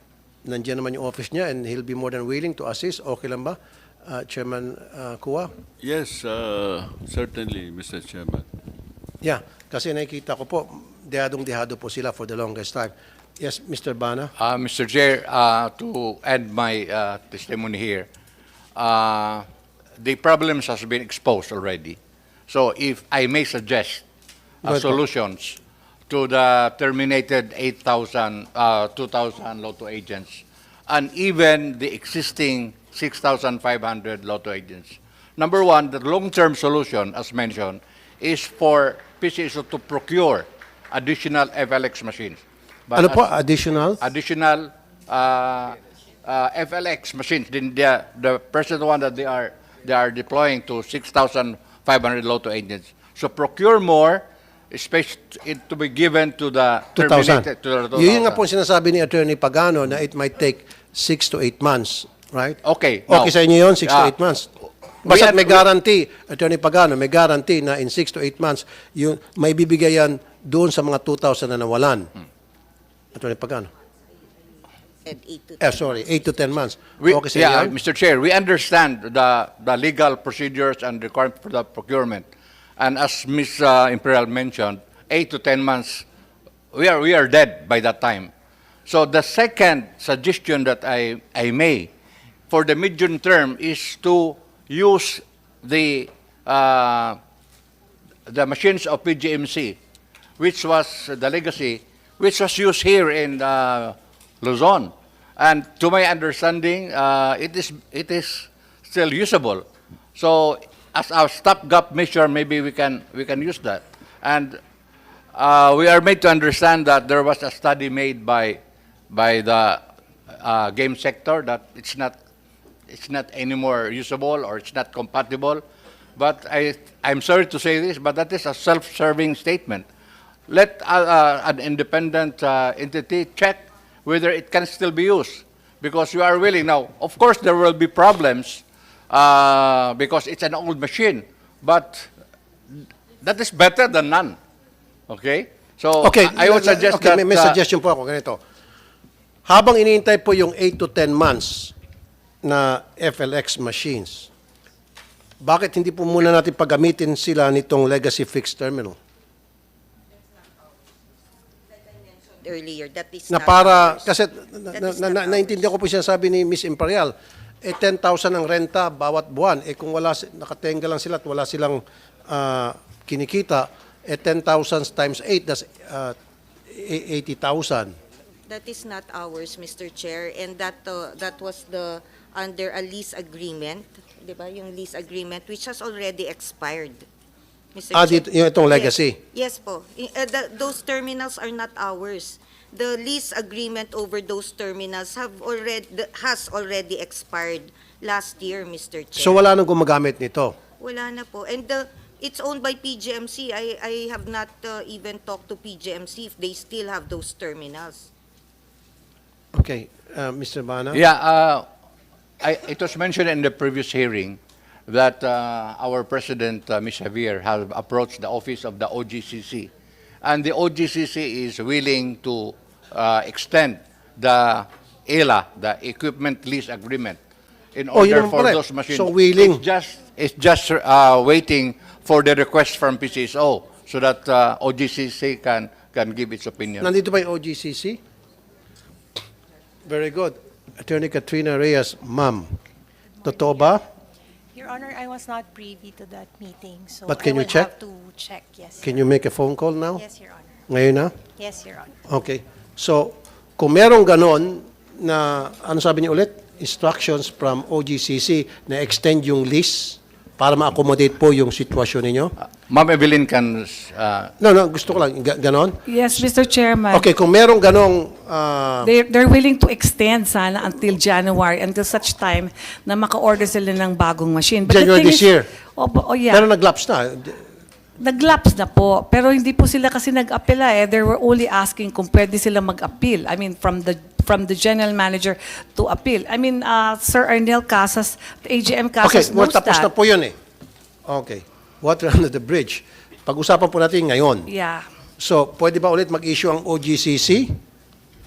nandiyan naman yung office niya and he'll be more than willing to assist. Okay lang ba, Ah, Chairman uh, Kuwa? Yes, uh, certainly, Mr. Chairman. Yeah, kasi nakikita ko po, dehadong-dehado po sila for the longest time. Yes, Mr. Bana? Uh, Mr. Chair, uh, to add my uh, testimony here, uh, the problems has been exposed already. So if I may suggest uh, solutions to the terminated 8,000, uh, 2,000 lotto agents, and even the existing 6,500 lotto agents. Number one, the long-term solution, as mentioned, is for PCSO to procure additional FLX machines. But Ano as- po, additional? additional uh, uh, FLX machines. Then the, the present one that they are they are deploying to 6,500 lotto agents. So procure more, especially it to be given to the 2,000. terminated to the 2,000. Yun nga po ang sinasabi ni Attorney Pagano na it might take 6 to 8 months, right? Okay. now, Okay sa inyo yun, 6 to uh, 8 months. Basta may we- guarantee, Attorney Pagano, may guarantee na in 6 to 8 months, yun, may bibigay yan doon sa mga 2,000 na nawalan. Hmm. Attorney Pagano. Said eight to Eh, 10 sorry, months. 8 to 10 months. We, okay sa yeah, inyo? Mr. Chair, we understand the, the legal procedures and requirements for the procurement. And as Ms. uh, Imperial mentioned, eight to 10 months, we are, we are dead by that time. So the second suggestion that I, I may for the medium term is to use the, uh, the machines of PGMC, which was the legacy, which was used here in uh, Luzon. And to my understanding, uh, it is it is still usable. So as our stopgap measure, maybe we can we can use that. And uh, we are made to understand that there was a study made by by the uh, game sector that it's not it's not anymore usable or it's not compatible. But I I'm sorry to say this, but that is a self-serving statement. Let uh, uh, an independent uh, entity check whether it can still be used because you are willing now. Of course, there will be problems uh, because it's an old machine, but that is better than none. Okay? So Okay, I, I would suggest okay, that may, may uh, suggestion po ako ganito. Habang iniintay po yung 8 to 10 months na FLX machines, bakit hindi po muna natin paggamitin sila nitong legacy fixed terminal? earlier, that is Na para, ours. kasi na, na, na, naintindihan ko po siya sabi ni Miss Imperial, eh 10,000 ang renta bawat buwan. Eh kung wala, nakatenga lang sila at wala silang ah, kinikita, eh 10,000 times 8, that's ah, e- 80,000. That is not ours, Mr. Chair, and that, uh, that was the, under a lease agreement, di ba, yung lease agreement, which has already expired. Mr. Ah, Chair. dito- yung itong Yes. legacy. Yes po. I- uh, the- Those terminals are not ours. The lease agreement over those terminals have already, has already expired last year, Mr. Chair. So wala nang gumagamit nito. Wala na po. And the, it's owned by PGMC. I, I have not uh, even talked to PGMC if they still have those terminals. Okay, uh, Mr. Bana? Yeah, uh, I, it was mentioned in the previous hearing that uh, our president, uh, Ms. Javier, has approached the office of the OGCC. And the OGCC is willing to uh, extend the ELA, the Equipment Lease Agreement, in Oh, yun order for eh. those machines. So willing. It's just, it's just uh, waiting for the request from PCSO so that uh, OGCC can, can give its opinion. Nandito ba yung OGCC? Very good. Attorney Katrina Reyes, ma'am. Totoo ba? Your Honor, I was not privy to that meeting, so But can I you will check? have to check, yes. Can you make a phone call now? Yes, Your Honor. Ngayon na? Yes, Your Honor. Okay. So, kung merong ganon na, ano sabi niyo ulit? Instructions from OGCC na extend yung list para ma-accommodate po yung sitwasyon ninyo? Ma'am Evelyn can, uh, No, no, gusto ko lang, ga- ganon. Yes, Mr. Chairman. Okay, kung merong ganong, ah, They're, they're willing to extend sana until January, until such time na maka-order sila ng bagong machine. But the January thing this is- year? Opo, oh yeah. pero nag-lapse na. Nag-lapse na po, pero hindi po sila kasi nag-apela eh. They were only asking kung pwede sila mag-appeal. I mean, from the from the general manager to appeal. I mean, uh, Sir Arnel Casas, the AGM Okay, Casas well, knows tapos na that. po yun eh. Okay. Water under the bridge. Pag-usapan po natin ngayon. Yeah. So, pwede ba ulit mag-issue ang OGCC?